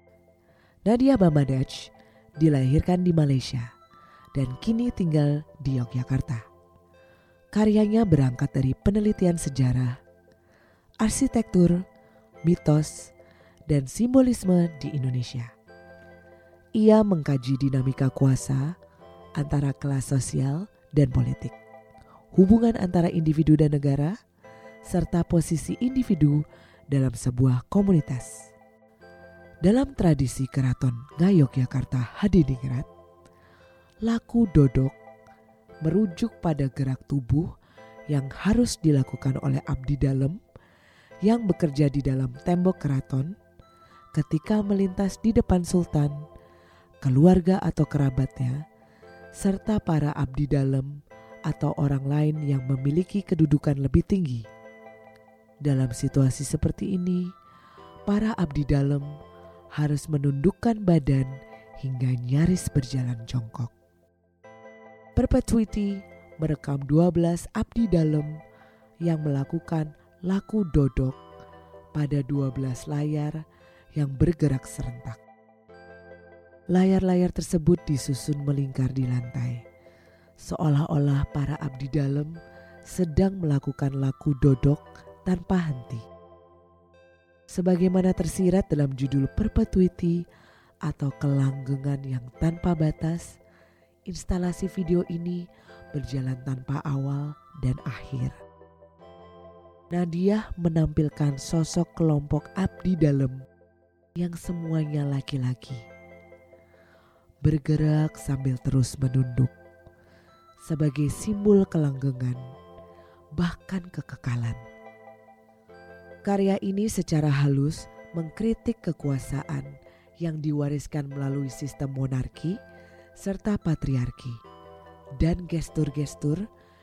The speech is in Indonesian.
Nadia Bamadej dilahirkan di Malaysia dan kini tinggal di Yogyakarta. Karyanya berangkat dari penelitian sejarah, arsitektur, mitos, dan simbolisme di Indonesia. Ia mengkaji dinamika kuasa antara kelas sosial dan politik, hubungan antara individu dan negara, serta posisi individu dalam sebuah komunitas. Dalam tradisi keraton Ngayogyakarta Hadiningrat, laku dodok merujuk pada gerak tubuh yang harus dilakukan oleh abdi dalam yang bekerja di dalam tembok keraton ketika melintas di depan sultan, keluarga atau kerabatnya, serta para abdi dalam atau orang lain yang memiliki kedudukan lebih tinggi. Dalam situasi seperti ini, para abdi dalam harus menundukkan badan hingga nyaris berjalan jongkok. Perpetuity merekam 12 abdi dalam yang melakukan laku dodok pada 12 layar yang bergerak serentak. Layar-layar tersebut disusun melingkar di lantai, seolah-olah para abdi dalam sedang melakukan laku dodok tanpa henti. Sebagaimana tersirat dalam judul Perpetuity atau kelanggengan yang tanpa batas, instalasi video ini berjalan tanpa awal dan akhir. Nadia menampilkan sosok kelompok abdi dalam yang semuanya laki-laki. Bergerak sambil terus menunduk sebagai simbol kelanggengan bahkan kekekalan. Karya ini secara halus mengkritik kekuasaan yang diwariskan melalui sistem monarki serta patriarki dan gestur-gestur